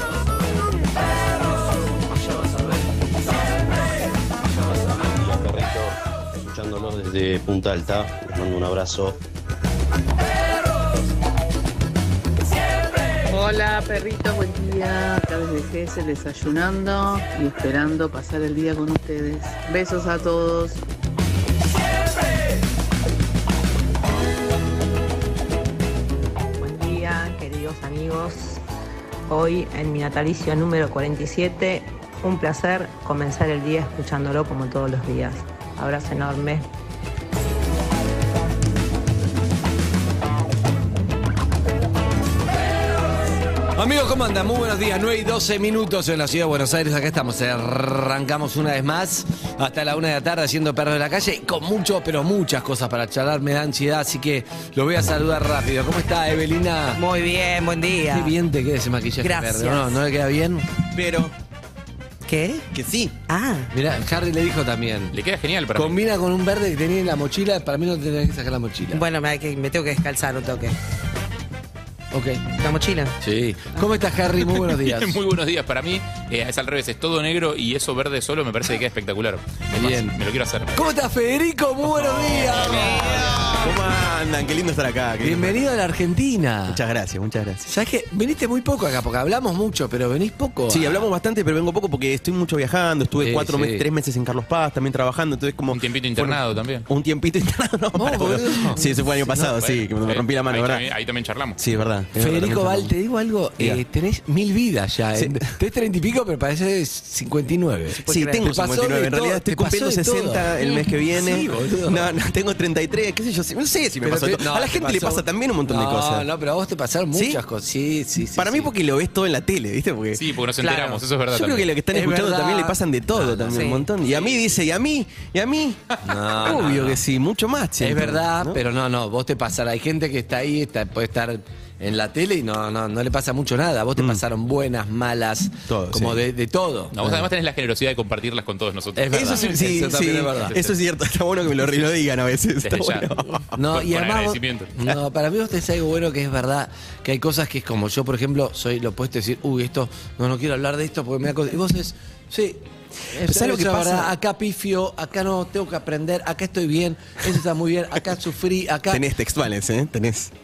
escuchándolo desde Punta Alta. Les mando un abrazo. Hola perritos, buen día. Acá desde GS desayunando y esperando pasar el día con ustedes. Besos a todos. Buen día, queridos amigos. Hoy en mi natalicio número 47, un placer comenzar el día escuchándolo como todos los días. Abrazo enorme. Amigos, ¿cómo andan? Muy buenos días. 9 y 12 minutos en la ciudad de Buenos Aires. Acá estamos. Arrancamos una vez más. Hasta la una de la tarde haciendo perros de la calle. Con mucho, pero muchas cosas para charlar. Me da ansiedad, así que los voy a saludar rápido. ¿Cómo está, Evelina? Muy bien, buen día. Qué bien te queda ese maquillaje Gracias. verde. ¿No, ¿No le queda bien? Pero ¿Qué? que sí. Ah, Mirá, Harry le dijo también. Le queda genial para mí. Combina con un verde que tenía en la mochila. Para mí no tenés que sacar la mochila. bueno, me, hay que- me tengo que descalzar un toque. Ok. ¿La mochila? Sí. ¿Cómo estás, Harry? Muy buenos días. Muy buenos días. Para mí eh, es al revés. Es todo negro y eso verde solo me parece que queda espectacular. Es más, Bien. me lo quiero hacer. ¿Cómo estás, Federico? Muy buenos días. ¿Cómo andan? Qué lindo estar acá. qué lindo Bienvenido a la Argentina. estar- Muchas gracias, muchas gracias. ¿Sabes que Viniste muy poco acá, porque hablamos mucho, pero venís poco. Sí, hablamos bastante, pero vengo poco porque estoy mucho viajando. Estuve Sí, cuatro sí. meses, tres meses en Carlos Paz, también trabajando. Entonces, como. Un tiempito internado también. Un tiempito internado, no, para, boludo. boludo. Sí, eso fue el año pasado, sí, que me, me rompí la mano, ahí ¿verdad? También, ahí también charlamos. Sí, es verdad. es verdad, Federico también Val, te digo algo, eh, Diga. tenés mil vidas ya. Sí. eh. Tenés treinta y pico, pero pareces 59. Sí, tengo Te pasó de 59. En todo, realidad estoy te pasó cumpliendo de 60 todo. el mes que viene. Sí, boludo. No, no, tengo 33, qué sé yo. sí, No sé si me Pero pasó te- de todo. no, a la te gente le pasó- pasa también un montón de No, cosas. No, pero a vos te pasaron ¿Sí? muchas cosas. Sí, sí, sí. Para mí, sí. porque lo ves todo en la tele, ¿viste? Porque Sí, porque nos Claro. enteramos. Eso es verdad. Yo creo que también. los que están Es escuchando verdad. también le pasan de todo, también sí. un montón. Y a mí dice, y a mí, y a mí. No, Obvio no, no. que sí, mucho más. Es siempre, verdad, ¿no? pero no, no, vos te pasará. Hay gente que está ahí, está- puede estar en la tele y no, no, no le pasa mucho nada. Vos te pasaron buenas, malas, Mm. Todo, como sí. de, de todo. No, vos además tenés la generosidad de compartirlas con todos nosotros. Es Eso, verdad. sí, sí, Eso también sí, es verdad. eso es cierto, está bueno que me lo, lo digan a veces. Está Desde ya. bueno. No, Con- y además, con vos- agradecimiento. no, para mí usted es algo bueno que es verdad, que hay cosas que es como yo, por ejemplo, soy lo opuesto a decir, uy, esto, no, no quiero hablar de esto porque me da cosa. Y vos es, sí. Pero ¿sabes lo que Eso es pasa? verdad, acá pifio, acá no tengo que aprender, acá estoy bien, eso está muy bien, acá sufrí, acá. Tenés textuales, ¿eh? Tenés.